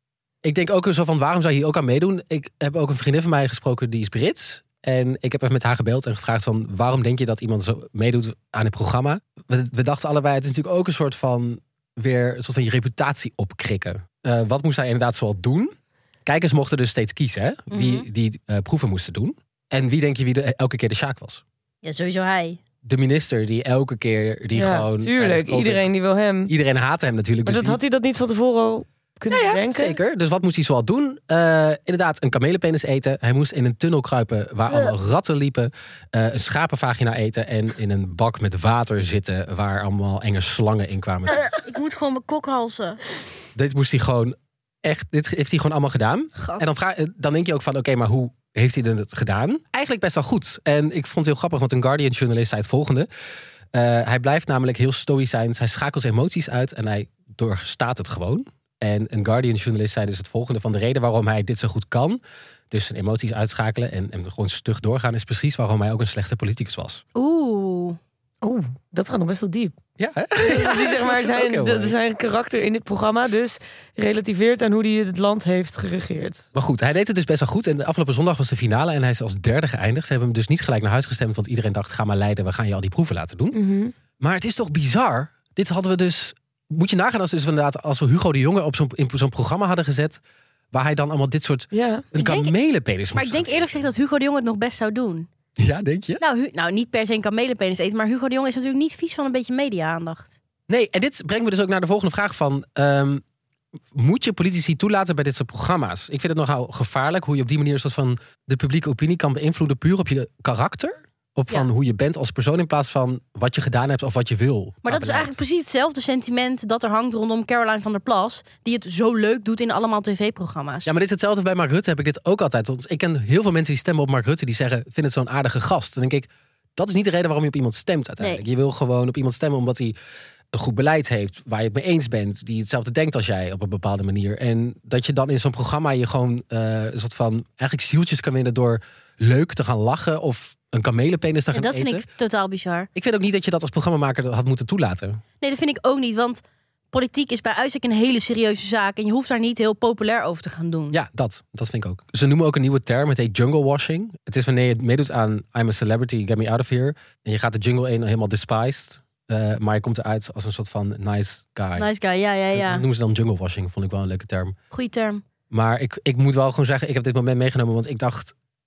ik denk ook zo van, waarom zou je hier ook aan meedoen? Ik heb ook een vriendin van mij gesproken, die is Brits. En ik heb even met haar gebeld en gevraagd van... waarom denk je dat iemand zo meedoet aan het programma? We, we dachten allebei, het is natuurlijk ook een soort van... weer een soort van je reputatie opkrikken. Eh, wat moest hij inderdaad zoal doen? Kijkers mochten dus steeds kiezen hè, wie Mhm. die eh, proeven moesten doen. En wie denk je wie de, elke keer de Sjaak was? Ja, sowieso hij. de minister die elke keer die Ja, gewoon tijdens Tuurlijk, COVID- iedereen die wil hem. iedereen haatte hem natuurlijk. Maar dus dat had hij dat niet van tevoren al kunnen wie- denken? zeker. Dus wat moest hij zoal doen? Eh, inderdaad, een kamelenpenis eten. Hij moest in een tunnel kruipen waar allemaal ratten liepen. Eh, een schapenvagina eten en in een bak met water zitten waar allemaal enge slangen in Eh. kwamen. Ik moet gewoon mijn kok halsen. dit moest hij gewoon echt. Dit heeft hij gewoon allemaal gedaan. Gat. En dan, vraag, eh, dan denk je ook van, oké, maar hoe heeft hij dat gedaan? Eigenlijk best wel goed. En ik vond het heel grappig, want een Guardian-journalist zei het volgende. Eh, hij blijft namelijk heel stoïcijns. Hij schakelt zijn emoties uit en hij doorstaat het gewoon. En een Guardian-journalist zei dus het volgende van de reden waarom hij dit zo goed kan. Dus zijn emoties uitschakelen en, en gewoon stug doorgaan is precies waarom hij ook een slechte politicus was. Oeh. Oeh, dat gaat nog best wel diep. Ja, hè? Die, zeg maar, is ook heel zijn, dat mooi. is zijn karakter in dit programma dus relativeert aan hoe hij het land heeft geregeerd. Maar goed, hij deed het dus best wel goed. En de afgelopen zondag was de finale en hij is als derde geëindigd. Ze hebben hem dus niet gelijk naar huis gestemd, want iedereen dacht: ga maar leiden, we gaan je al die proeven laten doen. Maar het is toch bizar? Dit hadden we dus. Moet je nagaan als, dus inderdaad, als we Hugo de Jonge op zo'n, in zo'n programma hadden gezet. waar hij dan allemaal dit soort. Ja. een Ik denk- kamelenpenis Maar moest ik denk eerlijk gezegd dat Hugo de Jong het nog best zou doen. doen. Ja, denk je? Nou, Hu- nou niet per se een kamelenpenis eten, maar Hugo de Jong is natuurlijk niet vies van een beetje media-aandacht. Nee, en dit brengt me dus ook naar de volgende vraag: van. ehm, moet je politici toelaten bij dit soort programma's? Ik vind het nogal gevaarlijk hoe je op die manier een soort van de publieke opinie kan beïnvloeden puur op je karakter. Op van Ja. hoe je bent als persoon in plaats van wat je gedaan hebt of wat je wil. Maar dat is eigenlijk precies hetzelfde sentiment dat er hangt rondom Caroline van der Plas, die het zo leuk doet in allemaal tv-programma's. Ja, maar dit is hetzelfde bij Mark Rutte. Heb ik dit ook altijd. Want ik ken heel veel mensen die stemmen op Mark Rutte. Die zeggen, vind het zo'n aardige gast. Dan denk ik, dat is niet de reden waarom je op iemand stemt uiteindelijk. Je wil gewoon op iemand stemmen omdat hij een goed beleid heeft. Waar je het mee eens bent. Die hetzelfde denkt als jij op een bepaalde manier. En dat je dan in zo'n programma je gewoon eh, een soort van... Eigenlijk zieltjes kan winnen door leuk te gaan lachen. Of een kamelenpenis te En gaan dat eten. vind ik totaal bizar. ik vind ook niet dat je dat als programmamaker had moeten toelaten. Nee, dat vind ik ook niet, want politiek is bij uitstek een hele serieuze zaak en je hoeft daar niet heel populair over te gaan doen. Ja, dat. Dat vind ik ook. Ze noemen ook een nieuwe term. Het heet jungle washing. Het is wanneer je meedoet aan I'm a celebrity, get me out of here. En je gaat de jungle in helemaal despised. eh, maar je komt eruit als een soort van nice guy. Nice guy, ja, ja, Dat ja. noemen ze dan jungle washing. Vond ik wel een leuke term. Goeie term. Maar ik, ik moet wel gewoon zeggen, ik heb dit moment meegenomen. Want ik dacht,